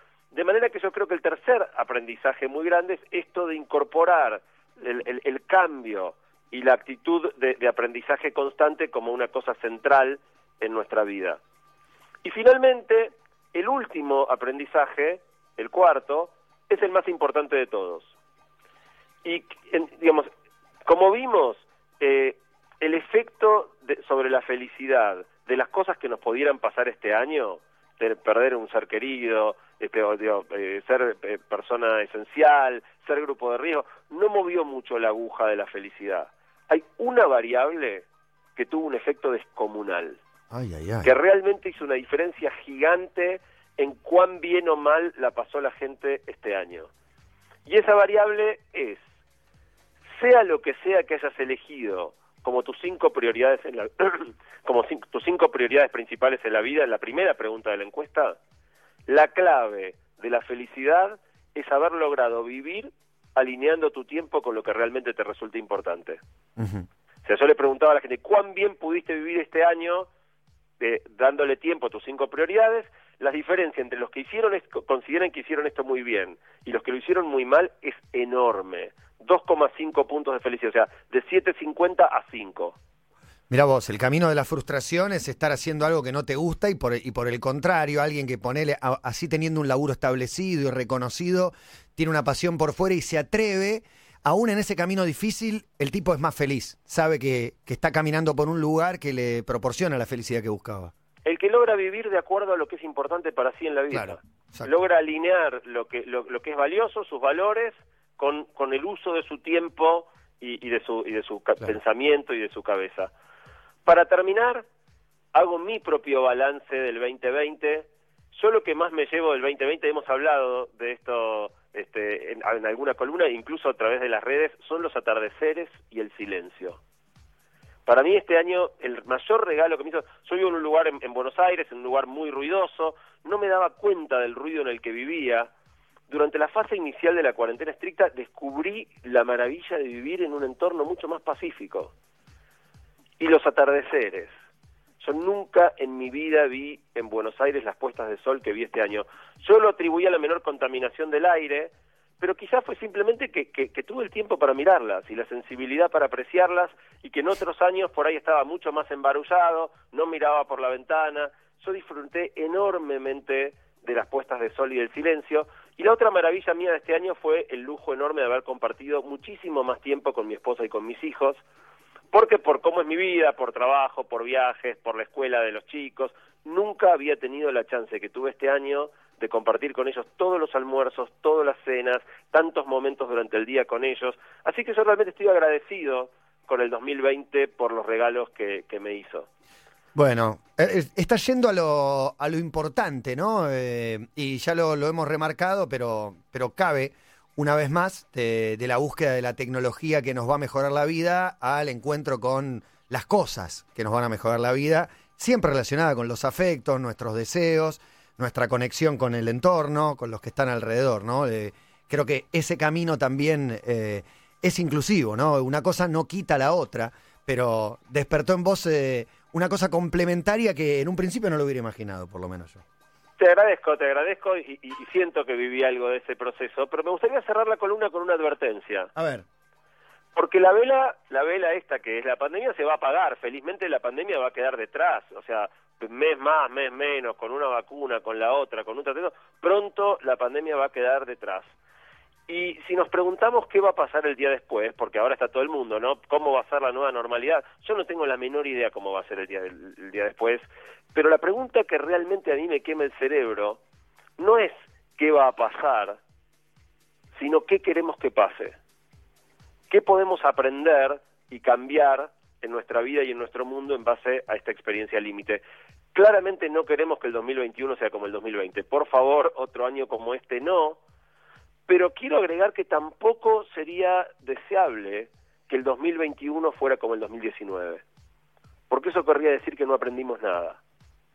De manera que yo creo que el tercer aprendizaje muy grande es esto de incorporar el, cambio y la actitud de, aprendizaje constante como una cosa central en nuestra vida. Y finalmente, el último aprendizaje, el cuarto, es el más importante de todos. Y, digamos, como vimos, eh, el efecto sobre la felicidad de las cosas que nos pudieran pasar este año, de perder un ser querido, este, eh, ser eh, persona esencial, ser grupo de riesgo, no movió mucho la aguja de la felicidad. Hay una variable que tuvo un efecto descomunal, que realmente hizo una diferencia gigante en cuán bien o mal la pasó la gente este año. Y esa variable es, sea lo que sea que hayas elegido como tus cinco prioridades en la, como tus cinco prioridades principales en la vida, en la primera pregunta de la encuesta, la clave de la felicidad es haber logrado vivir alineando tu tiempo con lo que realmente te resulta importante. O sea, yo le preguntaba a la gente, ¿cuán bien pudiste vivir este año eh, dándole tiempo a tus cinco prioridades? La diferencia entre los que hicieron esto, consideran que hicieron esto muy bien y los que lo hicieron muy mal es enorme. 2,5 puntos de felicidad, o sea, de 7,50 a 5. Mira vos, el camino de la frustración es estar haciendo algo que no te gusta y por, y por el contrario, alguien que ponele, así teniendo un laburo establecido y reconocido, tiene una pasión por fuera y se atreve aún en ese camino difícil, el tipo es más feliz. Sabe que, que está caminando por un lugar que le proporciona la felicidad que buscaba. El que logra vivir de acuerdo a lo que es importante para sí en la vida. logra alinear lo que, lo, que es valioso, sus valores, con, con el uso de su tiempo y, y de su, y de su pensamiento y de su cabeza. Para terminar, hago mi propio balance del 2020. Yo lo que más me llevo del 2020, hemos hablado de esto este, en, alguna columna, incluso a través de las redes, son los atardeceres y el silencio. Para mí este año el mayor regalo que me hizo, yo vivo en un lugar en, Buenos Aires, en un lugar muy ruidoso, no me daba cuenta del ruido en el que vivía. Durante la fase inicial de la cuarentena estricta descubrí la maravilla de vivir en un entorno mucho más pacífico. Y los atardeceres. Yo nunca en mi vida vi en Buenos Aires las puestas de sol que vi este año. Yo lo atribuí a la menor contaminación del aire, pero quizás fue simplemente que, que, tuve el tiempo para mirarlas y la sensibilidad para apreciarlas y que en otros años por ahí estaba mucho más embarullado, no miraba por la ventana. Yo disfruté enormemente de las puestas de sol y del silencio. Y la otra maravilla mía de este año fue el lujo enorme de haber compartido muchísimo más tiempo con mi esposa y con mis hijos porque por cómo es mi vida, por trabajo, por viajes, por la escuela de los chicos, nunca había tenido la chance que tuve este año de compartir con ellos todos los almuerzos, todas las cenas, tantos momentos durante el día con ellos. Así que yo realmente estoy agradecido con el 2020 por los regalos que, me hizo. Bueno, eh, está yendo a lo, a lo importante, ¿no? Eh, y ya lo, lo, hemos remarcado, pero, pero cabe una vez más, de, la búsqueda de la tecnología que nos va a mejorar la vida al encuentro con las cosas que nos van a mejorar la vida, siempre relacionada con los afectos, nuestros deseos, nuestra conexión con el entorno, con los que están alrededor, ¿no? creo que ese camino también eh, es inclusivo, ¿no? Una cosa no quita la otra, pero despertó en vos eh, una cosa complementaria que en un principio no lo hubiera imaginado, por lo menos yo. Te agradezco, te agradezco y, siento que viví algo de ese proceso, pero me gustaría cerrar la columna con una advertencia. A ver. Porque la vela, la vela esta que es la pandemia se va a apagar, felizmente la pandemia va a quedar detrás, o sea, mes más, mes menos, con una vacuna, con la otra, con un tratamiento, pronto la pandemia va a quedar detrás. Y si nos preguntamos qué va a pasar el día después, porque ahora está todo el mundo, ¿no? ¿Cómo va a ser la nueva normalidad? Yo no tengo la menor idea cómo va a ser el día, el día después, pero la pregunta que realmente a mí me quema el cerebro no es qué va a pasar, sino qué queremos que pase. ¿Qué podemos aprender y cambiar en nuestra vida y en nuestro mundo en base a esta experiencia límite? Claramente no queremos que el 2021 sea como el 2020. Por favor, otro año como este no pero quiero agregar que tampoco sería deseable que el 2021 fuera como el 2019, porque eso querría decir que no aprendimos nada.